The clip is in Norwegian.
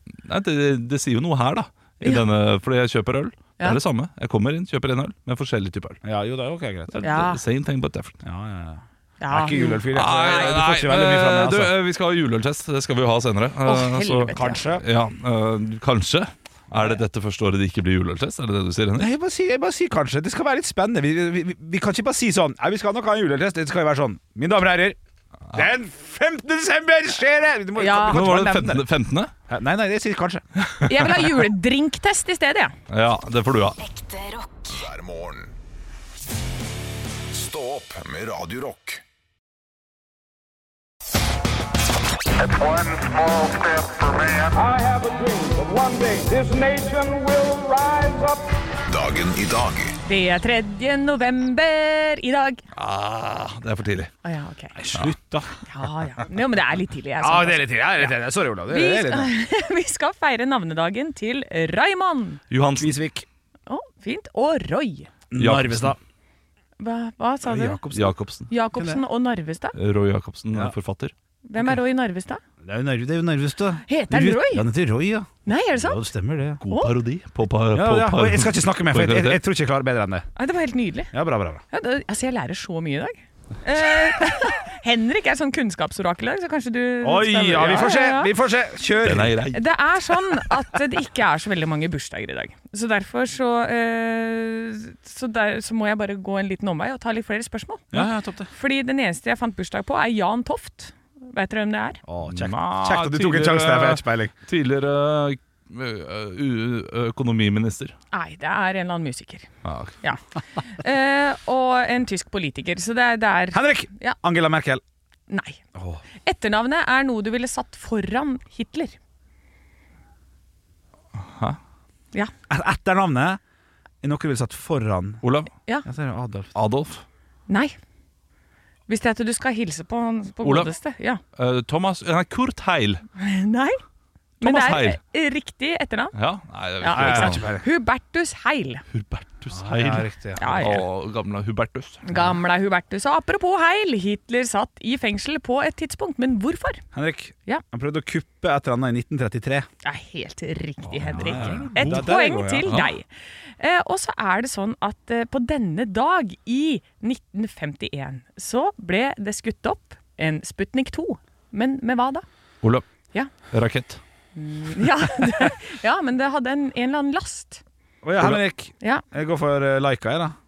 Nei, det, det sier jo noe her, da. I Ja. denne, fordi jeg kjøper øl. Det Ja. er det samme. Jeg kommer inn, kjøper en øl med forskjellig type øl. Ja, jo da, ok, greit. Det er Ja. det Same thing but different. Ja, ja, Ah, ja. Jeg Ja. er ikke juleølfyr. jeg. Nei, Du får ikke veldig mye fra eh, meg, du, altså. eh, vi skal ha juleøltest. Det skal vi jo ha senere. Å, Eh, så- helvete. Kanskje. ja, eh, kanskje. Er det dette første året det ikke blir juleøltest? Er det det du sier, Henrik? Nei, jeg bare sier, jeg bare sier kanskje. Det skal være litt spennende. Vi, vi, vi, vi kan ikke bare si sånn Nei, vi skal nok ha en juletest. Det skal jo være sånn. Mine damer og herrer, den 15. desember skjer det! Du må, Ja. du Nå kan ikke var bare det nevne 15. 15. det. Nei, nei, jeg sier kanskje. Jeg vil ha juledrinktest i stedet, jeg. Ja, det får du ha. Ekte rock. hver morgen. Stå opp med Radio Rock. I have a dream that one day this nation will rise up. Dagen i dag Det er 3. november i dag. Ah, det er for tidlig. Å ja, ok. Slutt, da. Ja, ja. Jo, men det er litt tidlig. Jeg, er Ja, sånn. det er litt tidlig. Ja, det er litt tidlig. Sorry, Olav. Det er- det er litt tidlig. vi, skal, vi skal feire navnedagen til Raymond. Johansen. Kvisvik. Å, fint. Og Roy. Narvestad. Hva, hva sa du? Jakobsen. Jacobsen. Jacobsen og Narvestad? Roy Jacobsen, er forfatter. Hvem er Roy Narvestad? Det er jo Narv- det er jo Narvestad. Heter han Du vet- Roy? Ja, han heter Roy, ja. Nei, er det Ja, sant? det stemmer, det. God Å. parodi på, pa, Ja, på ja. par- og Jeg skal ikke snakke mer, for jeg, jeg, jeg tror ikke jeg klarer bedre enn det. Nei, det var helt nydelig. Ja, bra, bra, bra. Ja, det, altså, jeg lærer så mye i dag. Eh, Henrik er sånn kunnskapsorakel i dag, så kanskje du Oi, ja, vi får se! ja, ja. Vi får se. Kjør! Den er grei. Det er sånn at det ikke er så veldig mange bursdager i dag. Så derfor så eh, så, der, så må jeg bare gå en liten omvei og ta litt flere spørsmål. Ja, ja, topp det. Fordi den eneste jeg fant bursdag på, er Jan Toft. Vet dere hvem det er? Å, kjekt. Nei, kjekt at du tok en sjanse der, for jeg har ikke peiling. Tidligere ø, ø, ø, økonomiminister. Nei, det er en eller annen musiker. Ja, Ja. Eh, og en tysk politiker. Så det er, det er Henrik! Ja. Angela Merkel. Nei. Etternavnet er noe du ville satt foran Hitler. Hæ? Ja. Et- Etternavnet er noe du ville satt foran Olav. ja. Jeg sier Adolf. Adolf. Nei. Hvis det er at du skal hilse på, på Olav. godeste. Ja. ø, Thomas Nei, Kurt Heil. Nei. Men det Thomas er Heil. eh, riktig etternavn. Ja, nei, det er Ja, ikke ikke det. sant? Hubertus Heil. Hubertus Heil. riktig. Ja, ja. Å, gamle Hubertus. Gamla Hubertus. Og apropos Heil, Hitler satt i fengsel på et tidspunkt, men hvorfor? Henrik, Ja. han prøvde å kuppe et eller annet i 1933. Det er helt riktig, Henrik. ja. Et Der- der poeng går jeg. til Ja. deg. Eh, og så er det sånn at eh, på denne dag i 1951 så ble det skutt opp en Sputnik 2. Men med hva da? Olav. Ja. Rakett. Ja, det, ja men det hadde en, en eller annen last. Å ja, Henrik. Ja, Jeg går for eh, Laika, jeg, da.